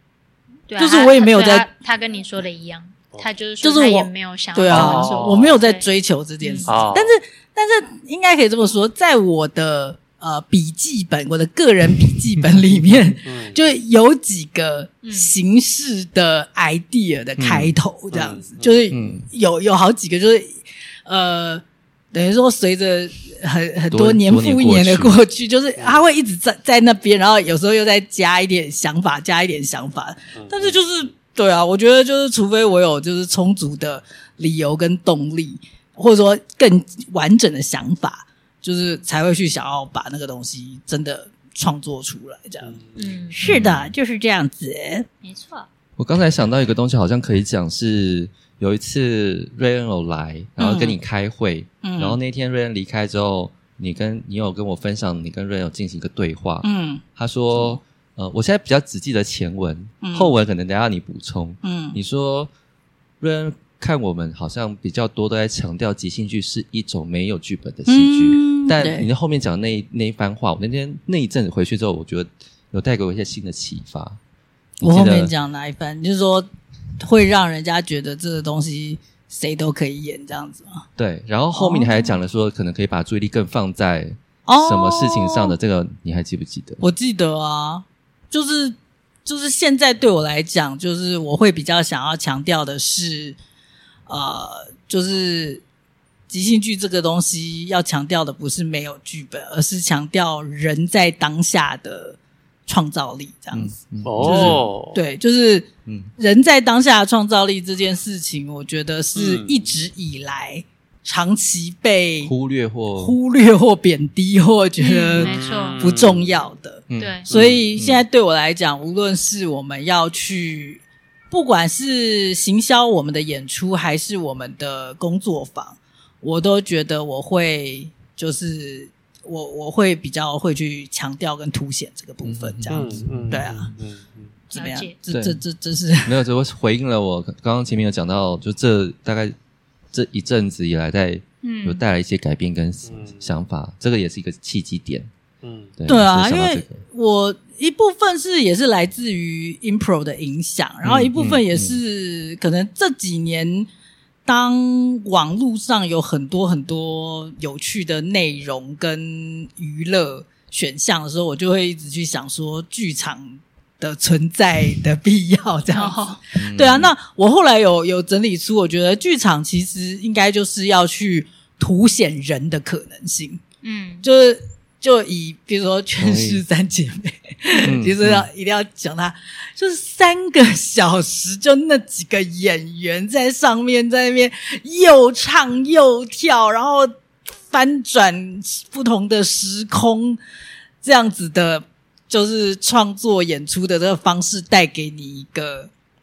对啊就是他我也没有对啊在他跟你说的一样，哦他就是就说是他我也没有想要对啊这么做我没有在追求这件事情，哦。但是但是应该可以这么说，在我的呃笔记本，我的个人笔记本里面 嗯，就有几个嗯形式的 idea 的开头，这样嗯子，嗯嗯就是嗯有有好几个，就是呃，等于说随着很很多多年多年复一过年的去过去，就是它会一直在在那边，然后有时候又再加一点想法，加一点想法，嗯但是就是对啊，我觉得就是除非我有就是充足的理由跟动力，或者说更完整的想法，就是才会去想要把那个东西真的创作出来，这样。嗯，是的，就是这样子。没错，我刚才想到一个东西，好像可以讲是有一次瑞恩有来，然后跟你开会，嗯然后那天瑞恩离开之后，你跟你有跟我分享，你跟瑞恩有进行一个对话，嗯他说。呃，我现在比较只记得前文，嗯后文可能等一下你补充。嗯你说瑞恩看我们好像比较多都在强调即兴剧是一种没有剧本的戏剧，嗯对但你后面讲的那一那一番话，我那天那一阵子回去之后，我觉得有带给我一些新的启发。你我后记得面讲哪一番，就是说会让人家觉得这个东西谁都可以演这样子吗？对，然后后面你还讲了说，可能可以把注意力更放在哦什么事情上的，这个你还记不记得？我记得啊，就是就是现在对我来讲，就是我会比较想要强调的是，呃，就是即兴剧这个东西要强调的不是没有剧本，而是强调人在当下的创造力，这样嗯子。，嗯哦，，对，就是嗯人在当下的创造力这件事情，我觉得是嗯一直以来长期被忽略或忽略或贬低，或觉嗯得没错，不重要的。嗯对，所以现在对我来讲，无论是我们要去，不管是行销我们的演出，还是我们的工作坊，我都觉得我会就是我我会比较会去强调跟凸显这个部分，这样嗯子、嗯，对啊，嗯嗯，怎么样了解？这对这这这是没有，这我回应了我刚刚前面有讲到，就这大概这一阵子以来在嗯有带来一些改变跟嗯想法，这个也是一个契机点。嗯对对啊，所以因想到为这个我一部分是也是来自于 impro 的影响，然后一部分也是可能这几年当网络上有很多很多有趣的内容跟娱乐选项的时候，我就会一直去想说剧场的存在的必要这样子。 哦对嗯啊，那我后来有有整理出，我觉得剧场其实应该就是要去凸显人的可能性。嗯，就是就以比如说全是三姐妹， 嗯其实要一定要讲她，就是三个小时，就那几个演员在上面在那边又唱又跳，然后翻转不同的时空，这样子的，就是创作演出的这个方式带给你一个